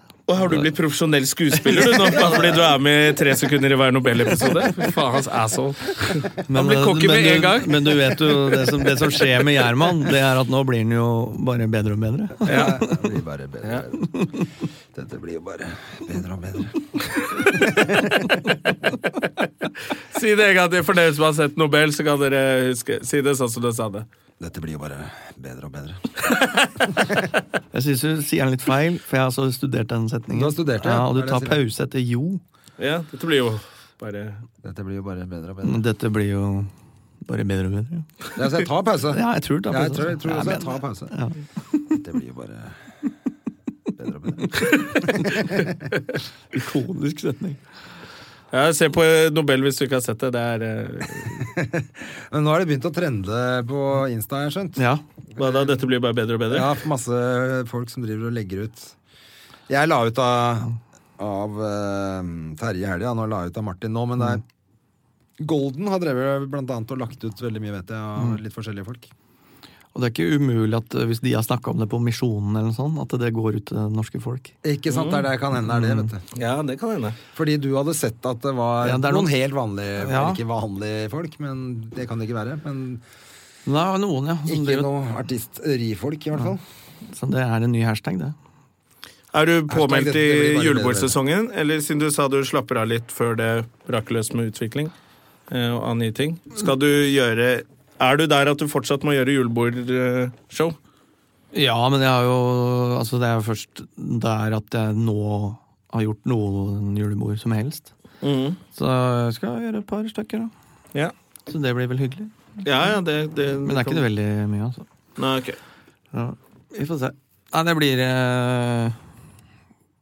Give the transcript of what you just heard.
Og har du blitt profesjonell skuespiller du nå? Fordi du er med i Tre sekunder i hver Nobel-episode? Fy faen, hans asshole. Men, eh, blir cocky med men, en du- gang. Men du vet jo, det som, det som skjer med Gjerman, det er at nå blir han jo bare bedre og bedre. Ja. Det blir bare bedre. Dette blir jo bare bedre og bedre. Si det en gang til, for dere som har sett Nobel, så kan dere huske. Si det sånn som du sa det. Dette blir jo bare bedre og bedre. Jeg syns du sier den litt feil, for jeg har altså studert den setningen. Du har studert det, ja. ja, Og Er du det tar jeg sier? pause etter jo. Ja, dette blir jo bare Dette blir jo bare bedre og bedre. Men Dette blir jo bare bedre og bedre. Ja, så jeg tar pause. Ja, jeg tror det. Ja, jeg tror, jeg tror også jeg tar men- pause. Ja. Dette blir jo bare bedre og bedre. Ikonisk setning. Ja, Se på eh, Nobel hvis du ikke har sett det. Det er eh, Men nå har det begynt å trende på Insta, har jeg skjønt. Ja. Hva da? Dette blir bare bedre og bedre? Ja, for masse folk som driver og legger ut. Jeg la ut av, av eh, Terje i helga, nå la jeg ut av Martin nå, men det er Golden har drevet blant annet og lagt ut veldig mye, vet jeg, Mm. av litt forskjellige folk. Og det er ikke umulig at eh, hvis de har snakka om det på Misjonen, eller noe sånt, at det går ut til det norske folk. Ikke sant, det er det jeg kan hende er det, vet du. Ja, det kan hende. Fordi du hadde sett at det var Mm. Ja, det er noen noen- helt vanlige, Ja. ikke vanlige folk, men det kan det ikke være. Men Men det er noen, ja. Som ikke driver, noe artisterifolk, i hvert fall. så det er en ny hashtag, det. Er du påmeldt dette blir i bare julebordsesongen? Eller siden du sa du slapper av litt før det brakk løs med utvikling eh, og andre ting. Skal du gjøre Er du der at du fortsatt må gjøre eh, julebordshow? Ja, men jeg har jo Altså, det er jo først der at jeg nå har gjort noen julebord som helst. Mm-hmm. Så jeg skal gjøre et par stykker, da. Ja. Så det blir vel hyggelig. Ja, ja, det, det Men det er ikke det veldig mye, altså. Nei, ok. Ja, vi får se. Nei, det blir eh,